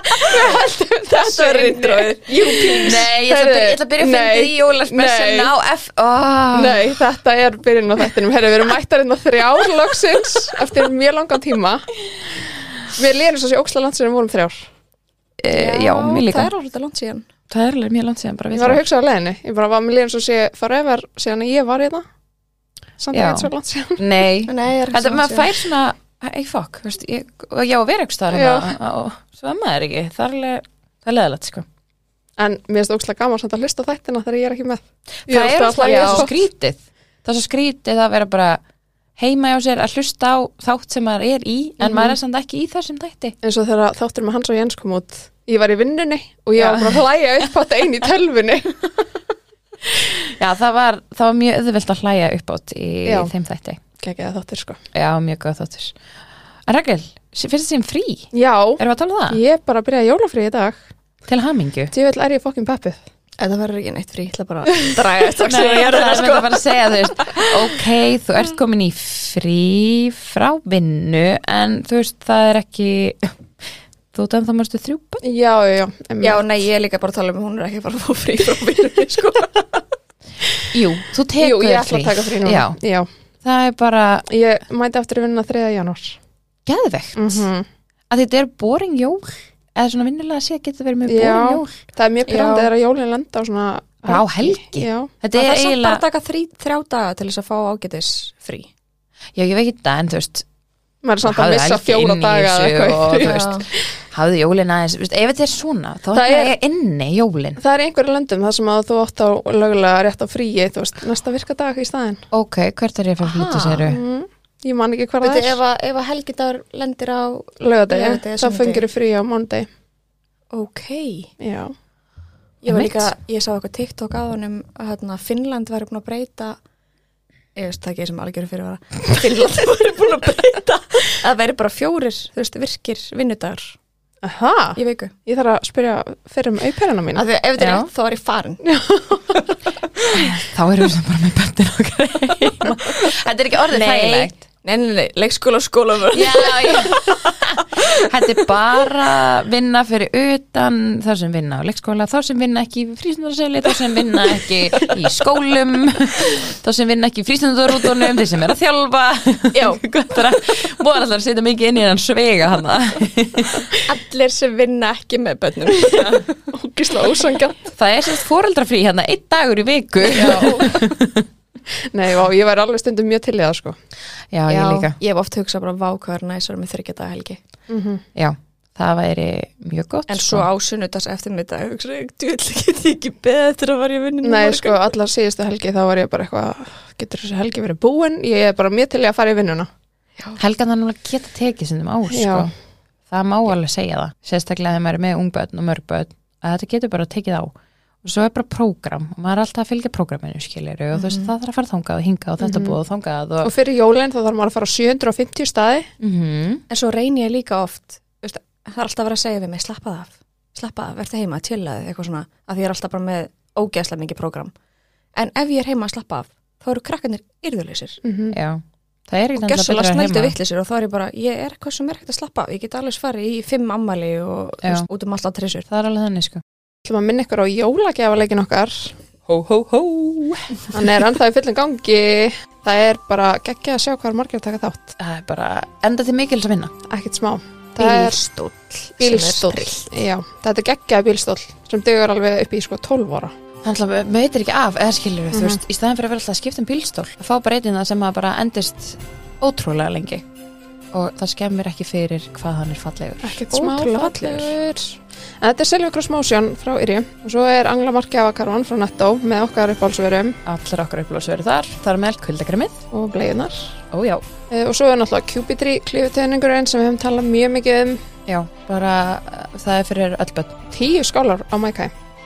Þetta er intróið. You please Nei, ég ætla að byrja, ég ætla að byrja að finna Nei. því jólaspessin Nei. á F oh. Nei, þetta er byrjun á þettinum. Herra, við erum mættar hérna þrjár loksins eftir mjög langan tíma. Við lýðum svo sé óksla land sem við vorum þrjár. Eh, Já, mér líka Það er orðið langt síðan Það er alveg mjög langt síðan bara Ég við var að þrjár. hugsa á leiðinni. Ég bara var með lýðum svo sé forever síðan að ég var hérna. Samt Já. er eitt svo langt síðan. Nei, Nei, er þetta maður um- fær svona Hey fuck, veist, ég, og ég á að vera ekki staðar Já. hérna og svo er maður ekki, það er alveg það er leðalegt sko En mér finnst óksla gaman samt að hlusta á þættina þegar ég er ekki með. Ég það er alltaf alltaf að já, um hlæja svo svo. skrítið það er svo skrítið að vera bara heima hjá sér að hlusta á þátt sem maður er í en Mhm. maður er samt ekki í þessum þætti eins og þegar þáttur með Hans og Jens kom út ég var í vinnunni og ég Já. var bara að hlæja upp á þetta einn í tölvunni já, það var, það var mjög öðvöld að hlæja upp átt í Já. þeim þætti Kekja þáttur sko já, mjög góð þáttur en Rakel, fyrst sem frí Já, erum við að tala um það? ég er bara að byrja jólafrí í dag til hamingju Djöfull er ég fokkin peppuð Þetta verður ekki neitt frí, ég ætla bara að draga þetta Nei, ég ætla að mynda bara að segja þú veist ok, þú ert komin í frí frá vinnu en þú veist, það er ekki þú ert ennþá mörstu þrjú börn Já, já, já, Já, nei, ég er líka bara að tala um að hún er ekki bara að fá frí frá vinnunni, sko Jú, þú tekur Jú, ég þér ætla að taka frí núna Já, það er bara Ég mæti aftur í vinnuna 3. janúar geðvegt Mhm. að þetta er boring jól eða svona vinnulega að sé að geta verið með Já, boring jól það er mjög pyrrandi Já. þegar jólinn lenda á svona Bara á helgi. Já, þetta Það er er samt bara eiginlega, að taka þrí, þrjá daga til þess að fá ágætis frí já ég veit það en þú veist maður er samt að hafðu missa helgi fjóra inn í daga eða þessu eitthvað. og þú Já. veist, hafðu jólin aðeins þú veist, ef þetta er svona, þá er Það það er- inni jólin Það er einhverju löndum þar sem að þú átt á lögulega rétt á fríi, þú veist, næsta virka dag í staðinn. ok, hvert er ég að fara að flýta sér Mm, ég man ekki hvað Veitu, það er. ef, að- ef að helgidagur lendir á Lögadegi, Laugardegi, þá sunnudegi. fengir þú frí á mándegi. Ok Ég Já. var Einmitt. líka, ég sá eitthvað TikTok á honum að hérna, Finnland væri búin að breyta Ég veist það ekki sem algjöru fyrir vara Finnland væri búin að breyta að væri bara fjórir, þú veist, virkir vinnudagur Aha, í viku ég þarf að spyrja fyrir um auperina mína. Af því að ef þetta er Já. rétt þá er ég farin þá erum við samt bara með bættir okkar heima. þetta er ekki orðið þægilegt Nei, nei, nei, leikskóla og skóla Já, já. Þetta er bara vinna fyrir utan þá sem vinna á leikskóla, þá sem vinna ekki í frístundarseli, þá sem vinna ekki í skólum, þá sem vinna ekki í frístundarútunum, þeir sem er að þjálfa Já. Góðra, Móðan allar setja mikið inn í hann svega hana Allir sem vinna ekki með bönnum Ógisla ósangjant. Það er sérst foreldrafrí hérna, einn dagur í viku Já, Nei, vá, ég væri alveg stundum mjög til í það, sko. ég líka Ég hef oft hugsað bara vákvæður næsar með þryggjadag helgi Já, það væri mjög gott sko. En svo ásunnutas eftir mitt að hugsa ég, djúvel, get ég ekki betra var ég vinnin Nei, sko, allar síðustu helgi þá var ég bara eitthvað, getur þessi helgi verið búin? Ég er bara mjög til í að fara í vinnuna. Helgan það núna geta tekið sindum á Já. sko. það má alveg segja það sérstaklega þegar maður er með ungböðn og mörgböðn að þetta getur bara tekið á og svo er bara prógram og maður er alltaf að fylgja prógraminu skilur og þú veist það þarf að fara þangað og hingað og þetta búið og þangað Mhm. og Og fyrir jólinn þá þarf maður að fara á 750 staði. mm En svo reyni ég líka oft veist, Það er alltaf að vera að segja við mig, slappa það af Slappa það, verði heima, chillaði, eitthvað svona Af því ég er alltaf bara með ógeðslega mikið prógram En ef ég er heima að slappa af Þá eru krakkanir yrðuleysir já, það er Og ekki gjössalega að snældu vera heima vittlisir og þá er ég bara, ég er eitthvað sem er ekkert að slappa af Ég get alveg farið í fimm ammali og þú Já. veist, út um alltaf trissur það er alveg þannig sko Það maður minna ykkur á jólagjafleikin okkar. hó hó hó Hann er ennþá í fullum gangi. Það er bara geggja að sjá hvað er margir að taka þátt. það er bara enda til mikils að vinna Ekkert smá. Það er Bílstóll sem er bílstóll. trillt. Já, þetta er geggja bílstóll sem dugur alveg upp í sko 12 ára. þannig að maður veitir ekki af eða skilur Mhm. þú veist í staðin fyrir að vera alltaf að skipta um bílstól að fá bara einn það sem að bara endist ótrúlega lengi og það skemmir ekki fyrir hvað hann er fallegur Ekkert smá ótrúlega fallegur. fallegur. En þetta er Silvi Cross Motion frá Yri og svo er Angla Markjafa Karvan frá Netto með okkar uppáhalsverum allar okkar upplósu eru þar, þar með kuldakræmið og bleiðunar. Ó já, Eh, Og svo er náttúrulega Cupidri klífutöðningurinn sem við hefum talað mjög mikið um já, bara uh, það er fyrir öll börn. tíu skálar á Mækæ.